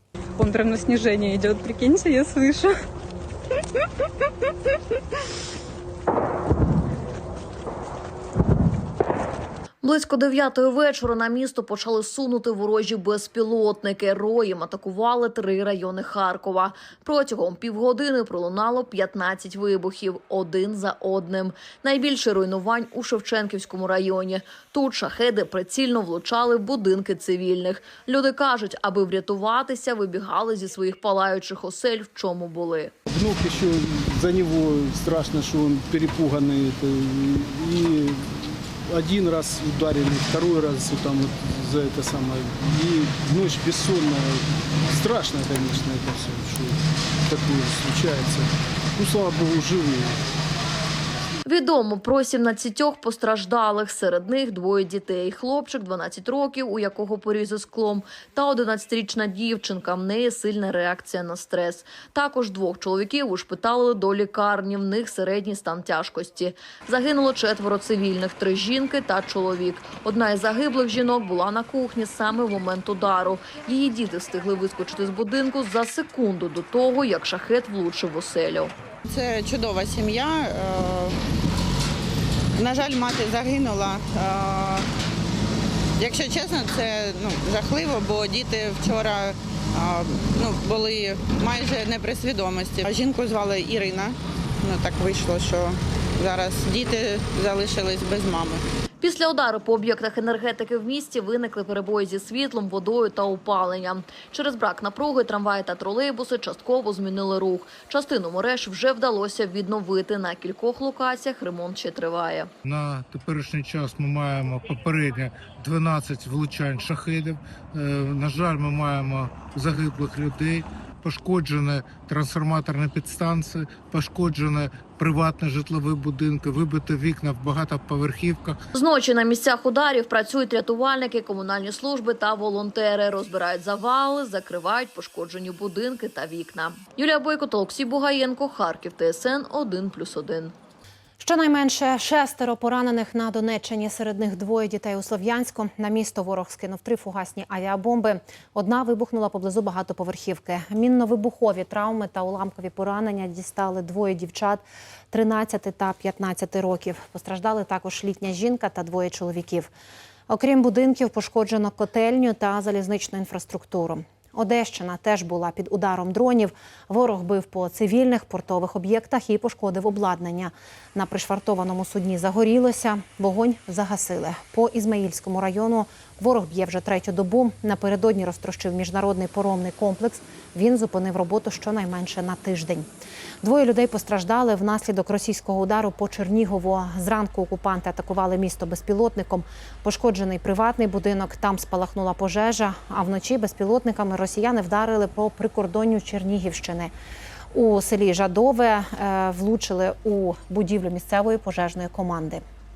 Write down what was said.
Он прям на снижение идет, прикиньте, я слышу. Близько дев'ятої вечора на місто почали сунути ворожі безпілотники. Роєм атакували три райони Харкова. Протягом півгодини пролунало 15 вибухів, один за одним. Найбільше руйнувань у Шевченківському районі. Тут шахеди прицільно влучали в будинки цивільних. Люди кажуть, аби врятуватися, вибігали зі своїх палаючих осель, в чому були. Внук еще за него страшно, что он перепуганный. это, И один раз ударили, второй раз там вот за это самое. И ну, ночь бессонная. Страшно, конечно, это все, что такое случается. Ну, слава богу, живые. Відомо про 17 постраждалих. Серед них двоє дітей. Хлопчик 12 років, у якого порізи склом, та 11-річна дівчинка. В неї сильна реакція на стрес. Також двох чоловіків ушпиталили до лікарні. В них середній стан тяжкості. Загинуло четверо цивільних, три жінки та чоловік. Одна із загиблих жінок була на кухні саме в момент удару. Її діти встигли вискочити з будинку за секунду до того, як шахет влучив в оселю. Це чудова сім'я. На жаль, мати загинула. Якщо чесно, це ну, жахливо, бо діти вчора ну, були майже не при свідомості. Жінку звали Ірина. Ну так вийшло, що зараз діти залишились без мами. Після удару по об'єктах енергетики в місті виникли перебої зі світлом, водою та опаленням. Через брак напруги трамваї та тролейбуси частково змінили рух. Частину мереж вже вдалося відновити. На кількох локаціях ремонт ще триває. На теперішній час ми маємо попередньо 12 влучань шахедів. Е, На жаль, ми маємо загиблих людей, пошкоджені трансформаторні підстанції, пошкоджені приватні житлові будинки, вибиті вікна в багатоповерхівках. Зночі на місцях ударів працюють рятувальники, комунальні служби та волонтери. Розбирають завали, закривають пошкоджені будинки та вікна. Юлія Бойко та Олексій Бугаєнко, Харків, ТСН 1+,1. Щонайменше шестеро поранених на Донеччині. Серед них двоє дітей у Слов'янську. На місто ворог скинув три фугасні авіабомби. Одна вибухнула поблизу багатоповерхівки. Мінно-вибухові травми та уламкові поранення дістали двоє дівчат 13 та 15 років. Постраждали також літня жінка та двоє чоловіків. Окрім будинків, пошкоджено котельню та залізничну інфраструктуру. Одещина теж була під ударом дронів. Ворог бив по цивільних портових об'єктах і пошкодив обладнання. На пришвартованому судні загорілося, вогонь загасили. По Ізмаїльському району ворог б'є вже третю добу. Напередодні розтрощив міжнародний поромний комплекс. Він зупинив роботу щонайменше на тиждень. Двоє людей постраждали внаслідок російського удару по Чернігову. Зранку окупанти атакували місто безпілотником. Пошкоджений приватний будинок. Там спалахнула пожежа. А вночі безпілотниками росіяни вдарили по прикордонню Чернігівщини. У селі Жадове е, влучили у будівлю місцевої пожежної команди.